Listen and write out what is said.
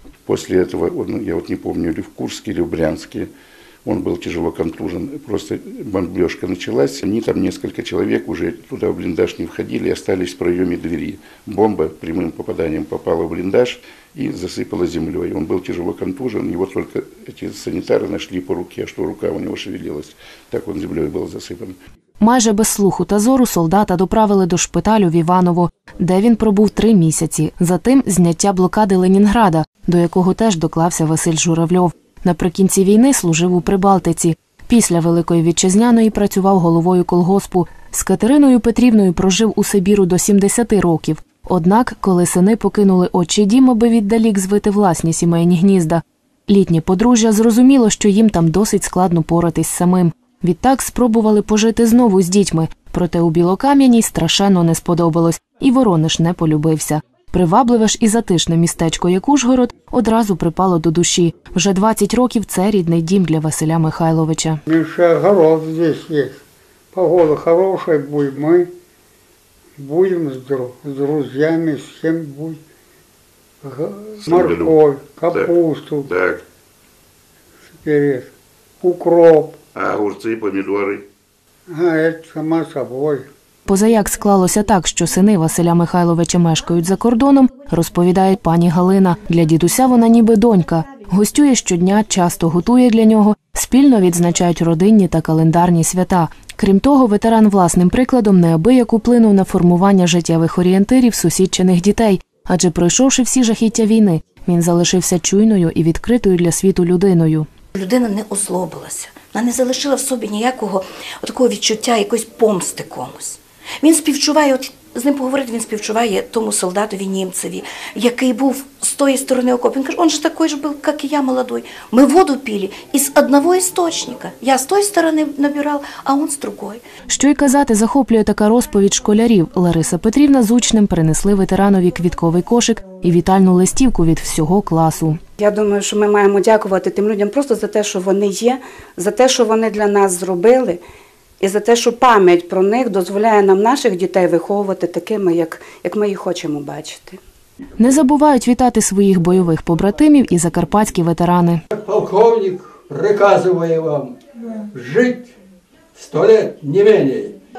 После этого, он, я вот не или в или в Брянске, Он был тяжело контужен, просто бомбежка началась. Они там несколько человек уже туда в блиндаж не входили, остались в проеме двери. Бомба прямым попаданием попала в блиндаж и засыпала землей. Он был тяжело контужен, его только эти санитары нашли по руке, что рука у него шевелилась. Так он землей был засыпан. Майже без слуху та зору солдата доправили до шпиталю в Іваново, де він пробув три місяці. Затим зняття блокади Ленінграда, до якого теж доклався Василь Журавльов. Наприкінці війни служив у Прибалтиці. Після Великої Вітчизняної працював головою колгоспу. З Катериною Петрівною прожив у Сибіру до 70 років. Однак, коли сини покинули отчий дім, аби віддалік звити власні сімейні гнізда, літнє подружжя зрозуміло, що їм там досить складно поратись самим. Відтак спробували пожити знову з дітьми, проте у Білокам'яній страшенно не сподобалось, і Воронеж не полюбився. Привабливе ж і затишне містечко Якушгород одразу припало до душі. Вже 20 років це рідний дім для Василя Михайловича. Більше город здесь є. Погода хороша, будь ми будемо з, друзями, з чим будь. Морковь, капусту, так. так. укроп. А огурці, помідори. А це сама собою. Позаяк склалося так, що сини Василя Михайловича мешкають за кордоном, розповідає пані Галина. Для дідуся вона ніби донька. Гостює щодня, часто готує для нього, спільно відзначають родинні та календарні свята. Крім того, ветеран власним прикладом неабияк уплинув на формування життєвих орієнтирів сусідчиних дітей, адже пройшовши всі жахіття війни, він залишився чуйною і відкритою для світу людиною. Людина не озлобилася, вона не залишила в собі ніякого такого відчуття якоїсь помсти комусь. Він співчуває, от з ним поговорити, він співчуває тому солдатові німцеві, який був з тої сторони окопу. Він каже, он же такой же був, як і я, молодой. Ми воду пили із одного істочника. Я з тої сторони набирав, а он з другої. Що й казати, захоплює така розповідь школярів. Лариса Петрівна з учнем принесли ветеранові квітковий кошик і вітальну листівку від всього класу. Я думаю, що ми маємо дякувати тим людям просто за те, що вони є, за те, що вони для нас зробили, і за те, що пам'ять про них дозволяє нам наших дітей виховувати такими, як, як ми їх хочемо бачити. Не забувають вітати своїх бойових побратимів і закарпатські ветерани. Полковник приказує вам жить сто лет, не менее.